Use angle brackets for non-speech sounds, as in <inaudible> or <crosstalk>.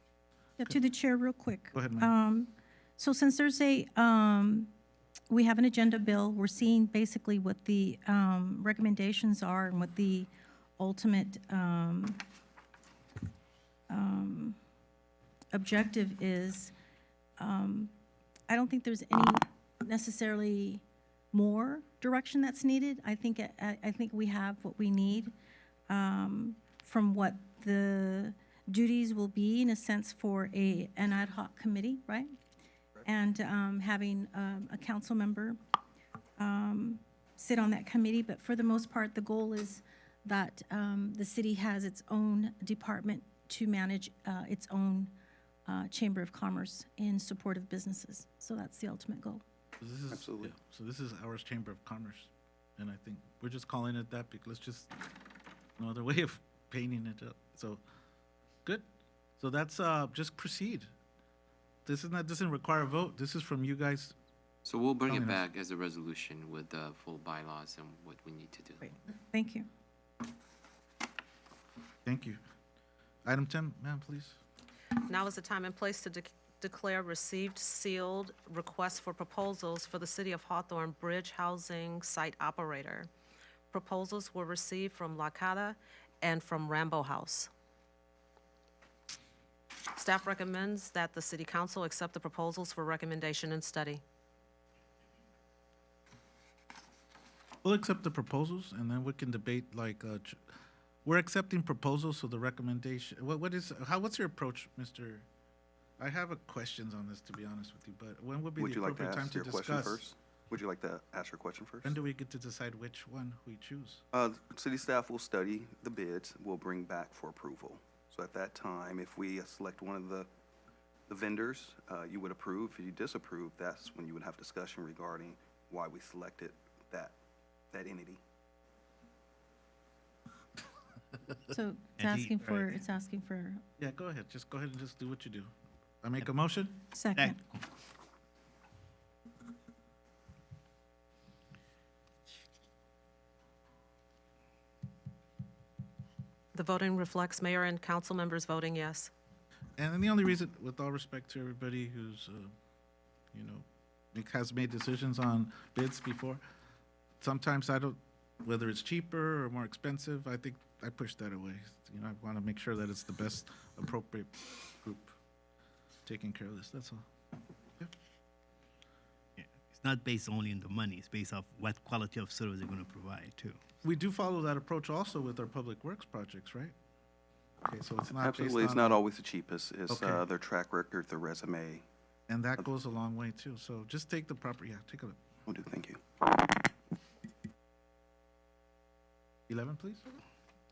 Yeah, To the chair, real quick. Go ahead, ma'am. Um, So since there's a, um, we have an agenda bill, we're seeing basically what the um, recommendations are and what the ultimate um, um, objective is. Um, I don't think there's any necessarily more direction that's needed. I think, I I think we have what we need um, from what the duties will be in a sense for a, an ad hoc committee, right? And um, having um, a council member um, sit on that committee, but for the most part, the goal is that um, the city has its own department to manage uh, its own uh, Chamber of Commerce in support of businesses. So that's the ultimate goal. This is- Absolutely. yeah, So this is ours Chamber of Commerce, and I think we're just calling it that because just no other <laughs> way of painting it up. So, good. So that's, uh, just proceed. This is not, doesn't require a vote. This is from you guys. So we'll bring Telling it us. back as a resolution with the full bylaws and what we need to do. Great. Thank you. Thank you. Item ten, ma'am, please. Now is the time and place to dec- declare received sealed requests for proposals for the City of Hawthorne Bridge Housing Site Operator. Proposals were received from Lakata and from Rambo House. Staff recommends that the City Council accept the proposals for recommendation and study. We'll accept the proposals and then we can debate like, uh, ch- we're accepting proposals, so the recommendation, what, what is, how, what's your approach, Mr.? I have a questions on this, to be honest with you, but when would be Would the you like to appropriate time ask to your question discuss? first? Would you like to ask your question first? When do we get to decide which one we choose? Uh, the city staff will study the bids, we'll bring back for approval. So at that time, if we select one of the, the vendors, uh, you would approve. If you disapprove, that's when you would have discussion regarding why we selected that, that entity. So it's And he- asking for, right. it's asking for Yeah, go ahead. Just go ahead and just do what you do. I make a motion? second. The voting reflects mayor and council members voting yes. And then the only reason, with all respect to everybody who's, uh, you know, make- has made decisions on bids before, sometimes I don't, whether it's cheaper or more expensive, I think I push that away. You know, I want to make sure that it's the best appropriate group taking care of this, that's all. Yeah. It's not based only on the money, it's based off what quality of service they're gonna provide too. We do follow that approach also with our public works projects, right? Okay, so it's not based on. Absolutely, it's not always the cheapest, it's, Okay. uh, their track record, their resume. And that goes a long way too, so just take the proper, yeah, take a look. Will do, thank you. 11, please?